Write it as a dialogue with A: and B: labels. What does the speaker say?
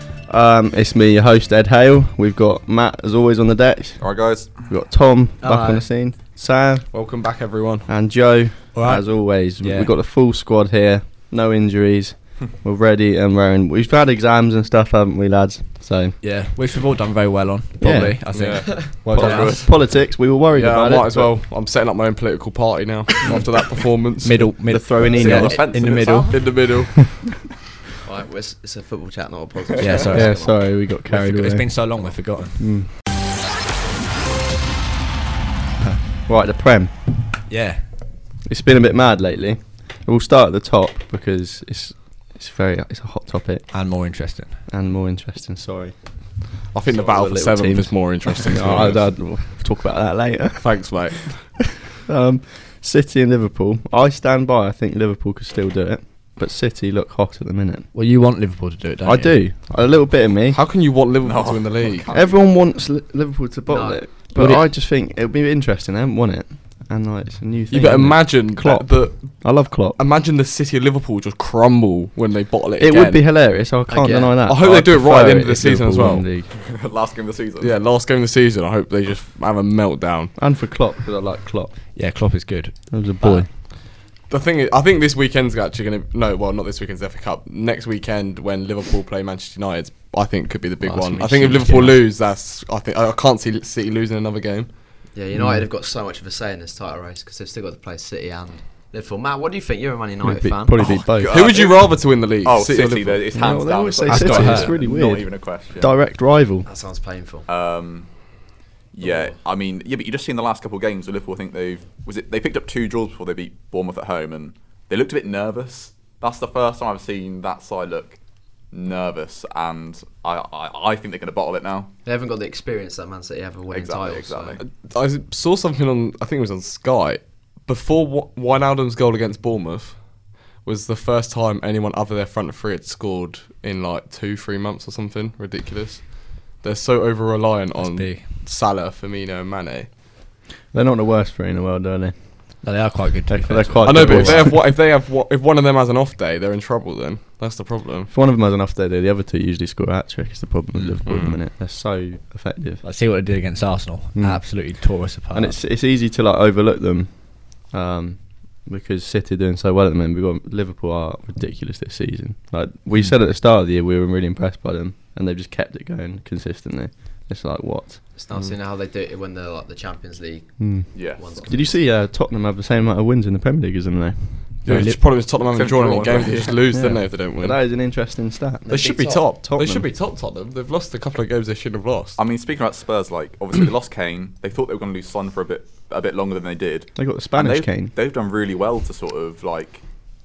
A: Um, it's me, your host, Ed Hale. We've got Matt, as always, on the decks.
B: All right, guys.
A: We've got Tom back
C: Hello.
A: on the scene, Sam,
D: Welcome back, everyone.
A: and Joe.
C: Alright.
A: As always,
D: Yeah.
A: we've got the full squad here. No injuries. We're ready and raring. We've had exams and stuff, haven't we, lads? So
C: Yeah, which we've all done very well on,
A: Yeah.
C: probably, I think.
B: Yeah.
D: Well
A: pol-
C: done,
D: done,
C: us.
A: politics. We were worried
D: Yeah, I
A: about it.
D: might as
A: but
D: well. I'm setting up my own political party now after that performance.
C: Middle, middle.
A: The throwing in
C: Yeah,
A: of the
C: in-
B: fence
C: in the
B: in
C: middle.
B: itself.
D: In the middle.
E: Right, we're, s- it's a football chat, not a politics.
C: Yeah,
E: chat.
C: sorry.
A: Yeah, sorry, we got
C: We've
A: carried
C: forgo-
A: away.
C: It's been so long, we've forgotten.
A: Mm. Right, the Prem.
C: Yeah.
A: It's been a bit mad lately. We'll start at the top because it's it's very it's a hot topic
C: And more interesting.
A: and more interesting. Sorry,
D: I
A: Sort
D: think the
A: of
D: battle
A: the
D: for
A: little
D: seventh
A: teams.
D: is more interesting. to be
A: I'll,
D: honest.
A: we'll talk about that later.
D: Thanks, mate.
A: Um, City and Liverpool. I stand by. I think Liverpool could still do it, but City look hot at the minute.
C: Well, you want Liverpool to do it, don't
A: I
C: you?
A: do. A little bit of me.
D: How can you want Liverpool
B: No.
D: to win the league?
A: Everyone wants Li- Liverpool to bottle
E: No.
A: it, but
C: Would it-
A: I just think it'd be interesting. They haven't won it, and like it's a new thing.
D: You better
A: isn't it?
D: imagine
A: Klopp.
D: that the
A: I love Klopp.
D: imagine the city of Liverpool just crumble when they bottle it.
A: It
D: again.
A: would be hilarious. I can't
E: yeah.
A: deny that.
D: I hope
A: but
D: they do it right at the
A: prefer
D: end of the
A: if
D: season as
A: Liverpool
D: well.
A: win the league.
B: Last game of the season.
D: Yeah, last game of the season. I hope they just have a meltdown.
A: And for Klopp, because I like Klopp.
C: Yeah, Klopp is good.
A: That was a boy.
D: The thing is, I think this weekend's actually going to no, well, not this weekend's FA Cup. Next weekend when Liverpool play Manchester United, I think could be the big
A: Oh, that's
D: one.
A: gonna
D: I
A: be
D: think if
A: huge,
D: Liverpool
A: yeah.
D: lose, that's I think I can't see City losing another game.
E: Yeah, United have got so much of a say in this title race because they've still got to play City and Liverpool. Matt, what do you think? You're a Man United
A: Probably,
E: fan. Oh,
A: beat, probably beat both.
B: Oh, God.
D: Who would you
B: if-
D: rather to win the league?
B: Uh, Oh,
D: City or
B: City. though,
D: Liverpool?
B: It's
A: No,
B: hands
A: they
B: down.
A: always
B: It's
A: say
B: like-
A: City,
B: That's got
C: it's
B: hurt.
A: really weird.
B: Not even a question.
A: Direct rival.
E: that sounds painful.
D: Uh,
B: Um, yeah, I mean, yeah, but you just seen the last couple of games where Liverpool I think they've was it they picked up two draws before they beat Bournemouth at home, and they looked a bit nervous. That's the first time I've seen that side look nervous, and I I, I think they're going to bottle it now.
E: they haven't got the experience that Man City have of winning
B: Exactly,
E: titles. so-
B: exactly.
D: I s- saw something on. I think it was on Sky. Before Wa- Wijnaldum's goal against Bournemouth was the first time anyone other their front three had scored in like two, three months or something ridiculous. They're so over reliant on
C: big.
D: Salah, Firmino, and Mane.
A: They're not the worst three in the world, are they?
C: No, they are quite good. to be
A: They're-
C: fair
A: they're
C: to
A: quite
C: them.
D: I know, but if
A: boys.
D: they have what, if they have what, if one of them has an off day, they're in trouble. Then that's the problem.
A: If one of them has an off day, though, the other two usually score a hat trick. It's the problem with
C: Mm.
A: Liverpool
B: Hmm.
A: at the
D: Mm.
A: minute. They're so effective,
C: Like, see what they did against Arsenal.
A: Mm.
C: Absolutely tore us apart.
A: and it's it's easy to like overlook them, um, because City are doing so well at the moment. We've got Liverpool are ridiculous this season. Like we
B: Hmm.
C: Mm.
A: said at the start of the year, we were really impressed by them, and they've just kept it going consistently. It's like what?
E: It's nice seeing how they do it when they're like the Champions League
B: Yes.
E: ones.
A: Did you see uh, Tottenham have the same amount of wins in the Premier League as them though?
D: Yeah,
C: Yeah,
D: it's
C: Liv-
D: just problem is Tottenham haven't
B: Except
D: drawn
B: for
D: any
B: draw,
D: games. They just lose,
A: Yeah.
D: don't they, if they don't
A: But
D: win?
A: that is an interesting stat.
D: They should be
E: Top.
D: top. They
A: Tottenham.
D: should be top. Tottenham. They've lost a couple of games they shouldn't have lost.
B: I mean, speaking about Spurs, like obviously they lost Kane. They thought they were going to lose Son for a bit a bit longer than they did.
A: They got the
B: And
A: Spanish
B: they've,
A: cane.
B: They've done really well to sort of like